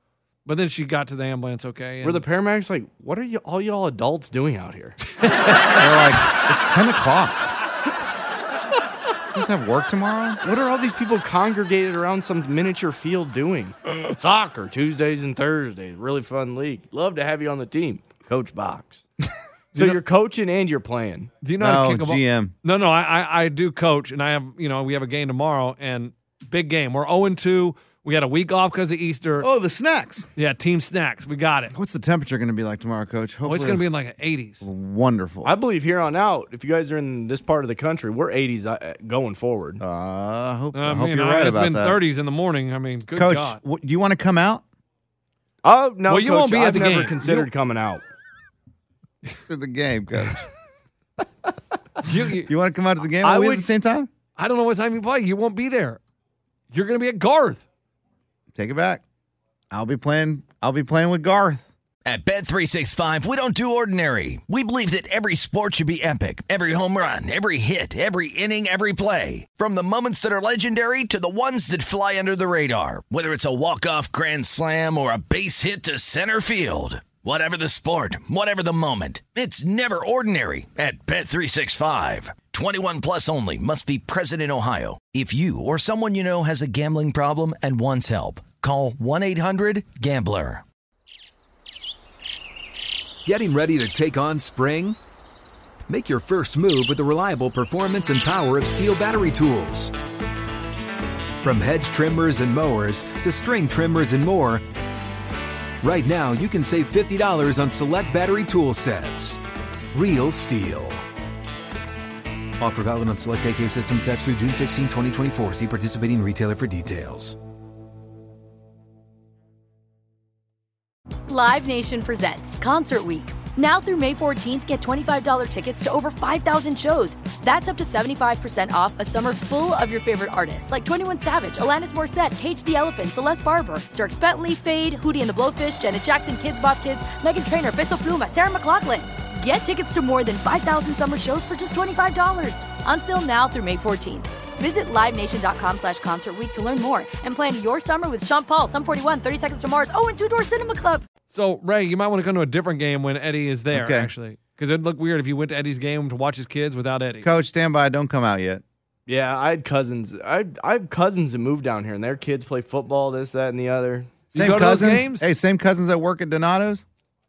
But then she got to the ambulance, okay. Were and- the paramedics like, what are you all y'all adults doing out here? They're like, it's 10 o'clock. You guys have work tomorrow? What are all these people congregated around some miniature field doing? Soccer, Tuesdays and Thursdays. Really fun league. Love to have you on the team. Coach Box. so You know- you're coaching and you're playing. Do you know how to kick a ball? No, no, I, I I do coach, and I have you know we have a game tomorrow and big game. We're zero and two. We had a week off because of Easter. Oh, the snacks. Yeah, team snacks. We got it. What's the temperature going to be like tomorrow, Coach? Oh, it's Hopefully- going to be in like the 80s. wonderful. I believe here on out, if you guys are in this part of the country, we're 80s uh, going forward. Uh, I hope, I I hope mean, you're I- right it's about been that. 30s in the morning. I mean, good Coach, God. w- do you want to come out? Oh no, Well, you Coach, won't be at I've the never game. considered You- coming out. to the game, Coach. you, you, want to come out to the game? Are we at the same time? I don't know what time you play. You won't be there. You're going to be at Garth. Take it back. I'll be playing. I'll be playing with Garth. At Bet365, we don't do ordinary. We believe that every sport should be epic. Every home run, every hit, every inning, every play. From the moments that are legendary to the ones that fly under the radar. Whether it's a walk-off grand slam or a base hit to center field. Whatever the sport, whatever the moment, it's never ordinary at Bet365. 21 plus only must be present in Ohio. If you or someone you know has a gambling problem and wants help, call 1-800-GAMBLER. Getting ready to take on spring? Make your first move with the reliable performance and power of steel battery tools. From hedge trimmers and mowers to string trimmers and more, right now you can save $50 on select battery tool sets. Real steel. Offer valid on select AK system sets through June 16, 2024. See participating retailer for details. Live Nation presents Concert Week. Now through May 14th, get $25 tickets to over 5,000 shows. That's up to 75% off a summer full of your favorite artists like 21 Savage, Alanis Morissette, Cage the Elephant, Celeste Barber, Dirk Bentley, Fade, Hootie and the Blowfish, Janet Jackson, Kids Bop Kids, Megan Trainor, Bissell Pluma, Sarah McLaughlin. Get tickets to more than 5,000 summer shows for just $25. Until now through May 14th. Visit LiveNation.com slash Concert Week to learn more and plan your summer with Sean Paul, Sum 41, 30 Seconds to Mars, oh, and Two Door Cinema Club. So, Ray, you might want to come to a different game when Eddie is there, Okay. actually. Because it'd look weird if you went to Eddie's game to watch his kids without Eddie. Coach, stand by. Don't come out yet. Yeah, I had cousins. I I have cousins that moved down here, and their kids play football, this, that, and the other. cousins. Hey, same cousins that work at Donato's.